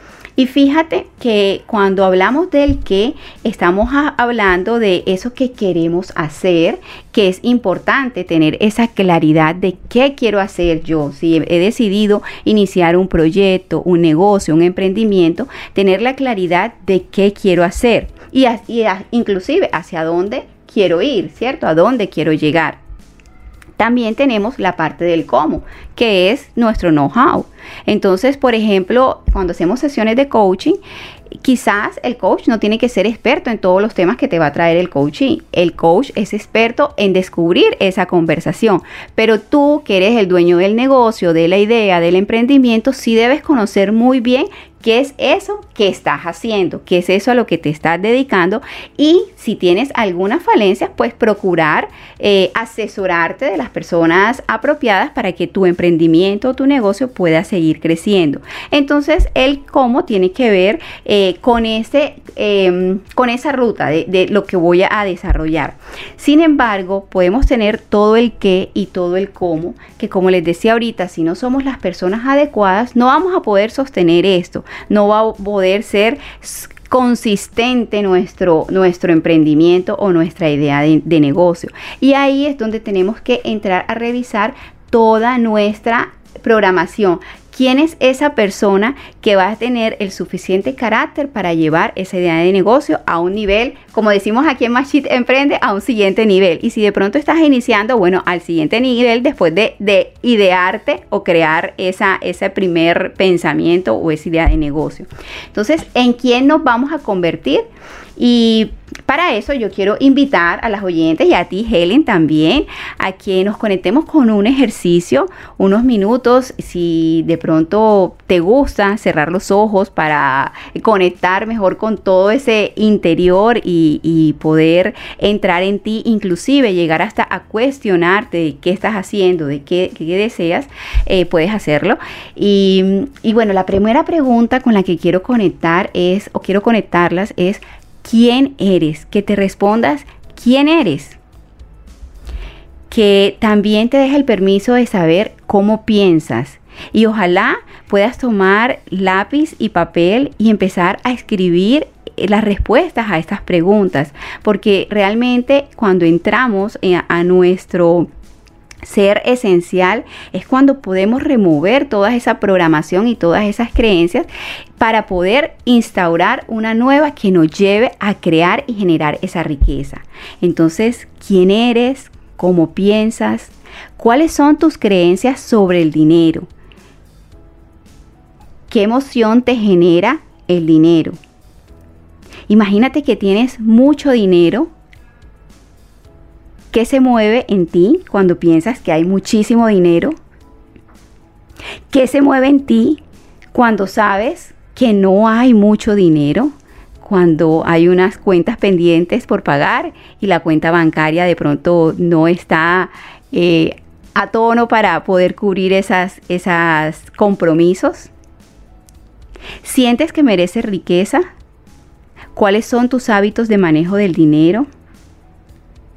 Y fíjate que cuando hablamos del qué, estamos hablando de eso que queremos hacer, que es importante tener esa claridad de qué quiero hacer yo. Si he decidido iniciar un proyecto, un negocio, un emprendimiento, tener la claridad de qué quiero hacer y, y inclusive hacia dónde quiero ir, ¿cierto? A dónde quiero llegar. También tenemos la parte del cómo, que es nuestro know-how. Entonces, por ejemplo, cuando hacemos sesiones de coaching, quizás el coach no tiene que ser experto en todos los temas que te va a traer el coaching. El coach es experto en descubrir esa conversación, pero tú que eres el dueño del negocio, de la idea, del emprendimiento, sí debes conocer muy bien ¿Qué es eso que estás haciendo? ¿Qué es eso a lo que te estás dedicando? Y si tienes alguna falencia, pues procurar eh, asesorarte de las personas apropiadas para que tu emprendimiento o tu negocio pueda seguir creciendo. Entonces, el cómo tiene que ver eh, con, ese, em, con esa ruta de, de lo que voy a desarrollar. Sin embargo, podemos tener todo el qué y todo el cómo, que como les decía ahorita, si no somos las personas adecuadas, no vamos a poder sostener esto no va a poder ser consistente nuestro, nuestro emprendimiento o nuestra idea de, de negocio. Y ahí es donde tenemos que entrar a revisar toda nuestra programación, quién es esa persona que va a tener el suficiente carácter para llevar esa idea de negocio a un nivel, como decimos aquí en Machit Emprende, a un siguiente nivel. Y si de pronto estás iniciando, bueno, al siguiente nivel después de, de idearte o crear esa, ese primer pensamiento o esa idea de negocio. Entonces, ¿en quién nos vamos a convertir? Y para eso yo quiero invitar a las oyentes y a ti, Helen, también, a que nos conectemos con un ejercicio, unos minutos, si de pronto te gusta cerrar los ojos para conectar mejor con todo ese interior y, poder entrar en ti, inclusive llegar hasta a cuestionarte de qué estás haciendo, de qué, deseas, eh, puedes hacerlo. Y bueno, la primera pregunta con la que quiero conectar es, o quiero conectarlas, es, quién eres, que te respondas quién eres. Que también te deje el permiso de saber cómo piensas. Y ojalá puedas tomar lápiz y papel y empezar a escribir las respuestas a estas preguntas, porque realmente cuando entramos a nuestro ser esencial es cuando podemos remover toda esa programación y todas esas creencias para poder instaurar una nueva que nos lleve a crear y generar esa riqueza. Entonces, ¿quién eres? ¿Cómo piensas? ¿Cuáles son tus creencias sobre el dinero? ¿Qué emoción te genera el dinero? Imagínate que tienes mucho dinero ¿Qué se mueve en ti cuando piensas que hay muchísimo dinero? ¿Qué se mueve en ti cuando sabes que no hay mucho dinero? Cuando hay unas cuentas pendientes por pagar y la cuenta bancaria de pronto no está eh, a tono para poder cubrir esas, esos compromisos. ¿Sientes que mereces riqueza? ¿Cuáles son tus hábitos de manejo del dinero?